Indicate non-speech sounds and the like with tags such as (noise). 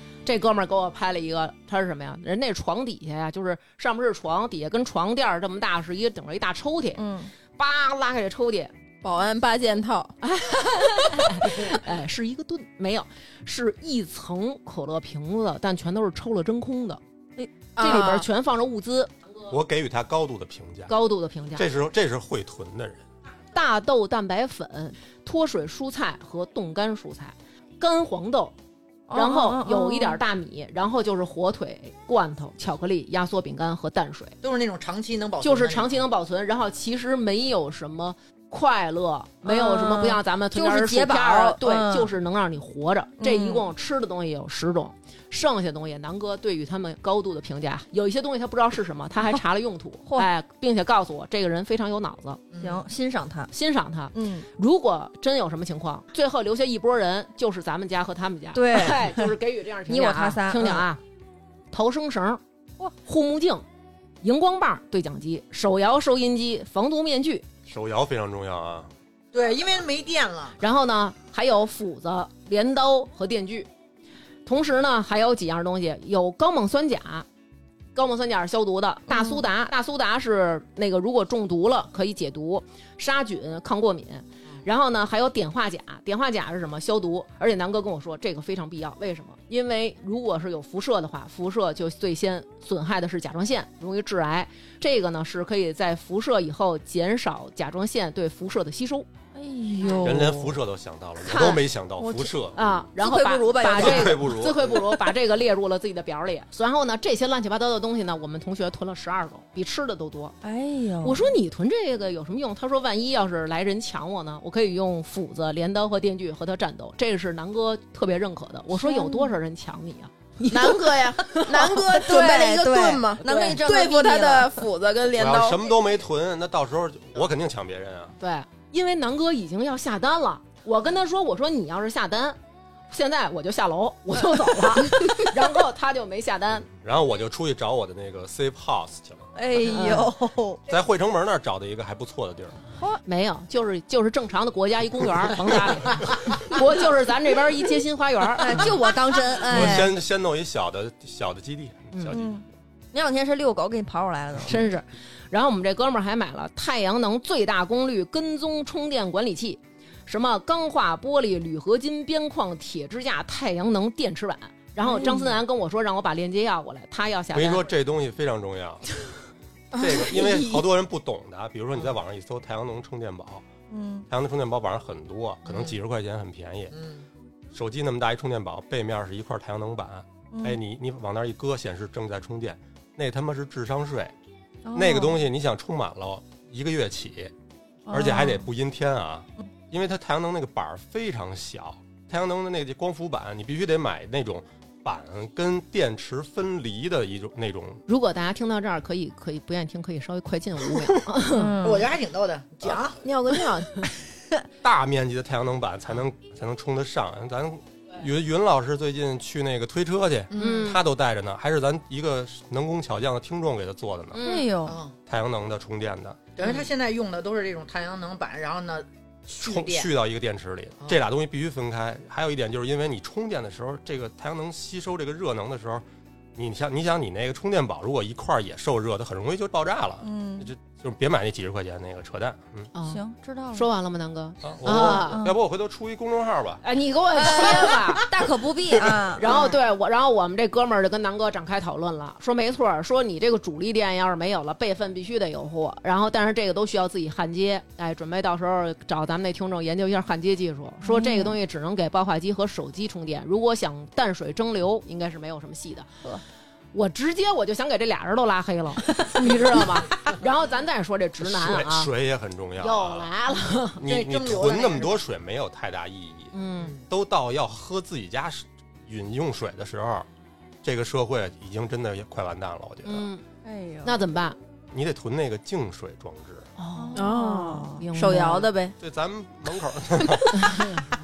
这哥们儿给我拍了一个，他是什么呀？人那床底下呀，就是上面是床，底下跟床垫儿这么大，是一个顶着一大抽屉，嗯，叭拉开这抽屉，保安八件套，哎，是一个盾，没有，是一层可乐瓶子，但全都是抽了真空的，哎这里边啊全放着物资，我给予他高度的评价，高度的评价。这是这是会囤的人。大豆蛋白粉、脱水蔬菜和冻干蔬菜，干黄豆，哦然后有一点大米，然后就是火腿、罐头、巧克力、压缩饼干和淡水，都是那种长期能保存就的那是种，长期能保存。然后其实没有什么快乐，没有什么不像咱们囤点嗯就是儿薯解片儿啊饱对，嗯就是能让你活着。这一共吃的东西有十种，剩下东西南哥对于他们高度的评价，有一些东西他不知道是什么，他还查了用 (laughs) 途，嚯哎，并且告诉我这个人非常有脑子，嗯行，欣赏他，欣赏他。嗯，如果真有什么情况，最后留下一波人，就是咱们家和他们家， (laughs) 对哎就是给予这样的评价啊你我他仨嗯听听啊，逃生绳、护目镜、荧光棒、对讲机、手摇收音机、防毒面具，手摇非常重要啊，对，因为没电 (laughs) 了，然后呢还有斧子、镰刀和电锯，同时呢还有几样东西，有高锰酸钾。高锰酸钾是消毒的，大苏打，大苏打是那个如果中毒了可以解毒、杀菌、抗过敏。然后呢，还有碘化钾，碘化钾是什么？消毒。而且南哥跟我说，这个非常必要。为什么？因为如果是有辐射的话，辐射就最先损害的是甲状腺，容易致癌。这个呢是可以在辐射以后减少甲状腺对辐射的吸收。哎呦人连辐射都想到了，我看都没想到辐射。啊，然后愧把不如吧把有这点 (laughs) 自个愧不如 (laughs) 自愧不如，把这个列入了自己的表里。然后呢，这些乱七八糟的东西呢，我们同学囤了十二种，比吃的都多。哎呦，我说你囤这个有什么用？他说万一要是来人抢我呢，我可以用斧子、镰刀和电锯和他战斗。这个是南哥特别认可的。我说有多少人抢你啊？南 (laughs) 哥呀，南哥对准备了一个盾嘛，对南哥一正对付他的斧子跟镰我要刀什。么都没囤，那到时候我肯定抢别人啊！对，因为南哥已经要下单了，我跟他说，我说你要是下单，现在我就下楼，我就走了。 (laughs) 然后他就没下单，然后我就出去找我的那个 safe house 去了，哎呦，在惠城门那儿找的一个还不错的地儿。没有，就是就是正常的国家一公园儿，甭搭理。国就是咱这边一街心花园儿，哎，就我当 (laughs) 真，我哎，先先弄一小的小的基地，小基地嗯，那两天是遛狗给你刨出来了，真是。然后我们这哥们儿还买了太阳能最大功率跟踪充电管理器，什么钢化玻璃、铝合金边框、铁支架、太阳能电池板。然后张思南跟我说，让我把链接要过来，他要下我跟你说，单。这东西非常重要。这个因为好多人不懂的，啊比如说你在网上一搜太阳能充电宝，嗯，太阳能充电宝网上很多，可能几十块钱很便宜。嗯，手机那么大一充电宝，背面是一块太阳能板，嗯哎，你你往那儿一搁，显示正在充电，那他妈是智商税。 (laughs) 那个东西你想充满了，一个月起，哦嗯而且还得不阴天啊，因为它太阳能那个板儿非常小，太阳能的那个光伏板，你必须得买那种板跟电池分离的一种那种。如果大家听到这儿，可以可以不愿意听，可以稍微快进五秒。嗯我觉得还挺逗的。讲，尿个尿，大面积的太阳能板才能嗯才能充得上。咱云云老师最近去那个推车去，嗯他都带着呢，还是咱一个能工巧匠的听众给他做的呢，哎呦，嗯，太阳能的充电的，等于他现在用的都是这种太阳能板，然后呢，蓄 (laughs) 充电。蓄到一个电池里，哦这俩东西必须分开。还有一点就是因为你充电的时候，这个太阳能吸收这个热能的时候，你想你想你那个充电宝如果一块儿也受热，它很容易就爆炸了。嗯，就就别买那几十块钱那个扯淡，嗯啊，行，知道了，说完了吗，南哥？啊，我啊我要不我回头出一公众号吧，哎，你给我接吧。，大可不 (laughs) 必啊然后对我，然后我们这哥们儿就跟南哥展开讨论了，说没错儿，说你这个主力店要是没有了，备份必须得有货。然后但是这个都需要自己焊接，哎，准备到时候找咱们那听众研究一下焊接技术。说这个东西只能给爆化机和手机充电，如果想淡水蒸馏，应该是没有什么戏的。我直接我就想给这俩人都拉 (laughs) 黑了，你知道吗？然后咱再说这直男水啊，水也很重要又啊。来了，你你囤那么多水没有太大意义，嗯，都到要喝自己家水饮用水的时候，这个社会已经真的也快完蛋了。我觉得、嗯，哎呦，那怎么办？你得囤那个净水装置。哦，明白手摇的呗。对，咱们门口， (laughs)